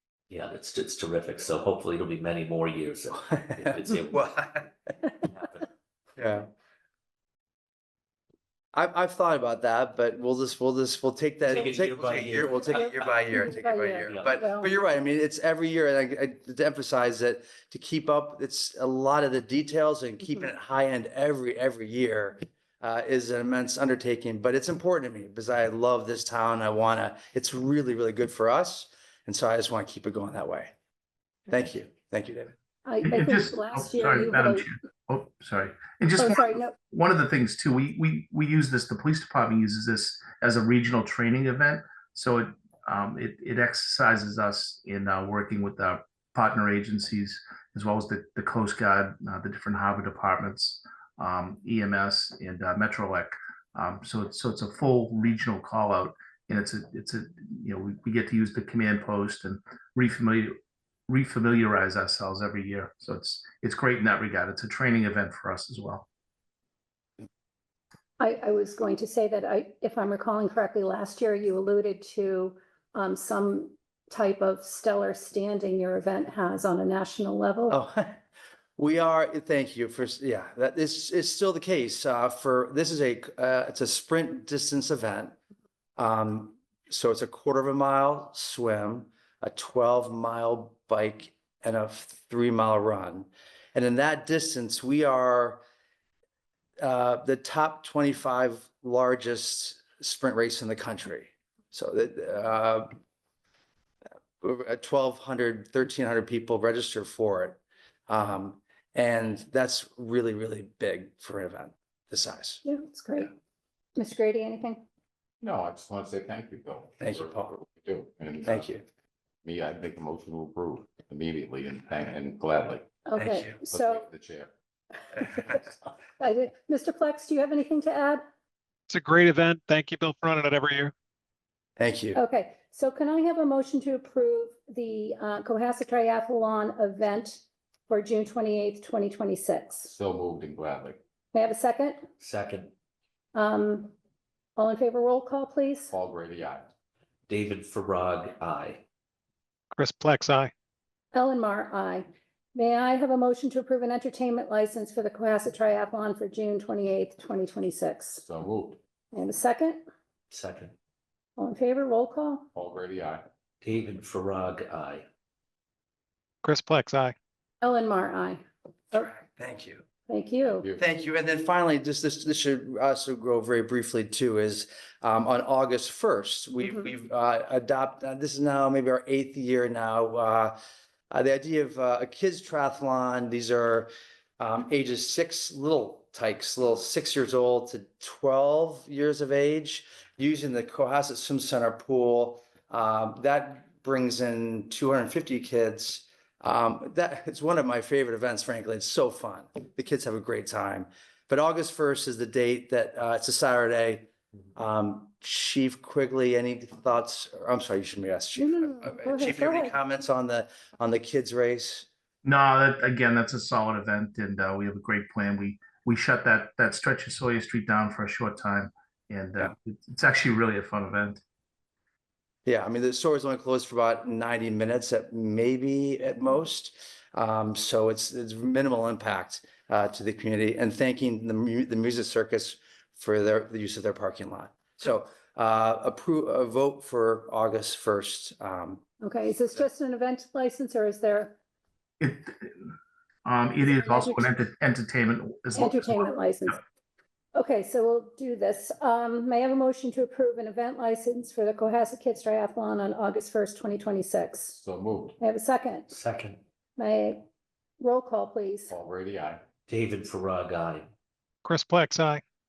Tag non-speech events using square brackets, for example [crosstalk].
yeah, it's, it's terrific. So hopefully it'll be many more years. that [laughs] If it's able- Well, happen. Yeah. I've, I've thought about that, but we'll just, we'll just, we'll take that, Take we'll it take year we'll by take it year. year, we'll take it year by year, take it by year. Yeah. But, but you're right. I mean, it's every year and I, I to emphasize that to keep up, it's a lot of the details and keeping Mm-hmm. it high end every, every year uh, is an immense undertaking, but it's important to me because I love this town. I want to, it's really, really good for us. And so I just want to keep it going that way. Thank you. Thank you, David. I, I It think just- oh, last year Sorry, you Madam voted, Chair. Oh, sorry. And just oh, one- sorry, no, one of the things too, we, we, we use this, the police department uses this as a regional training event. So it, um, it, it exercises us in, uh, working with our partner agencies as well as the, the Coast Guard, uh, the different harbor departments, um, EMS and, uh, Metrolec. Um, so it's, so it's a full regional call out and it's a, it's a, you know, we, we get to use the command post and refamiliar, refamiliarize ourselves every year. So it's, it's great in that regard. It's a training event for us as well. I, I was going to say that I, if I'm recalling correctly, last year you alluded to um, some type of stellar standing your event has on a national level. Oh, [laughs] we are, thank you for, s- yeah, that is, is still the case, uh, for, this is a, uh, it's a sprint distance event. Um, so it's a quarter of a mile swim, a twelve mile bike and a three mile run. And in that distance, we are uh, the top twenty-five largest sprint race in the country. So that, uh, over 1,200, 1,300 people register for it. Um, and that's really, really big for an event this size. Yeah, it's great. Mr. Grady, anything? No, I just want to say thank you, Bill. Thank you, for- Paul. for what you Do. And, uh, Thank you. Me, I'd make a motion to approve immediately and thank and gladly. Okay, you. Let's so [laughs] make The chair. I did, Mr. Plex, do you have anything to add? It's a great event. Thank you, Bill, for running it every year. Thank you. Okay, so can I have a motion to approve the uh, Cohasset Triathlon event for June twenty-eighth, twenty twenty-six? So moved and gladly. May I have a second? Second, Um, all in favor, roll call, please. Paul Grady, aye. David Farag, I. Chris Plex, aye. Ellen Mar, aye. May I have a motion to approve an entertainment license for the Cohasset Triathlon for June twenty-eighth, twenty twenty-six? So moved. And a second? Second, All in favor, roll call? Paul Grady, aye. David Farag, I. Chris Plex, aye. Ellen Mar, aye. Thank you. Thank you. You. Thank you. And then finally, just this, this should also go very briefly too, is um, on August first, we, Mhm. we've uh, adopt, uh, this is now maybe our eighth year now. Uh, uh, the idea of uh, a kids triathlon, these are um, ages six, little tykes, little six years old to twelve years of age, using the Cohasset Swim Center pool. Um, that brings in two hundred and fifty kids. Um, that, it's one of my favorite events, frankly. It's so fun. The kids have a great time. But August first is the date that, uh, it's a Saturday. Um, Chief Quigley, any thoughts? I'm sorry, you shouldn't be asked, Chief. No, no, no, Uh, go ahead, Chief, you go have any ahead. comments on the, on the kids race? No, that, again, that's a solid event and, uh, we have a great plan. We, we shut that, that stretch of Sawyer Street down for a short time. And, uh, it- it's actually really a fun event. Yeah, I mean, the store is only closed for about ninety minutes at maybe at most. Um, so it's, it's minimal impact, uh, to the community and thanking the, mu- the music circus for their, the use of their parking lot. So, uh, approve, a vote for August first. Um, Okay, is this just an event license or is there It, um, it is also an enter- entertainment. as well. entertainment license? Okay, so we'll do this. Um, may I have a motion to approve an event license for the Cohasset Kids Triathlon on August first, twenty twenty-six? So moved. May I have a second? Second, May, I- roll call, please. Paul Grady, aye. David Farag, I. Chris Plex, aye.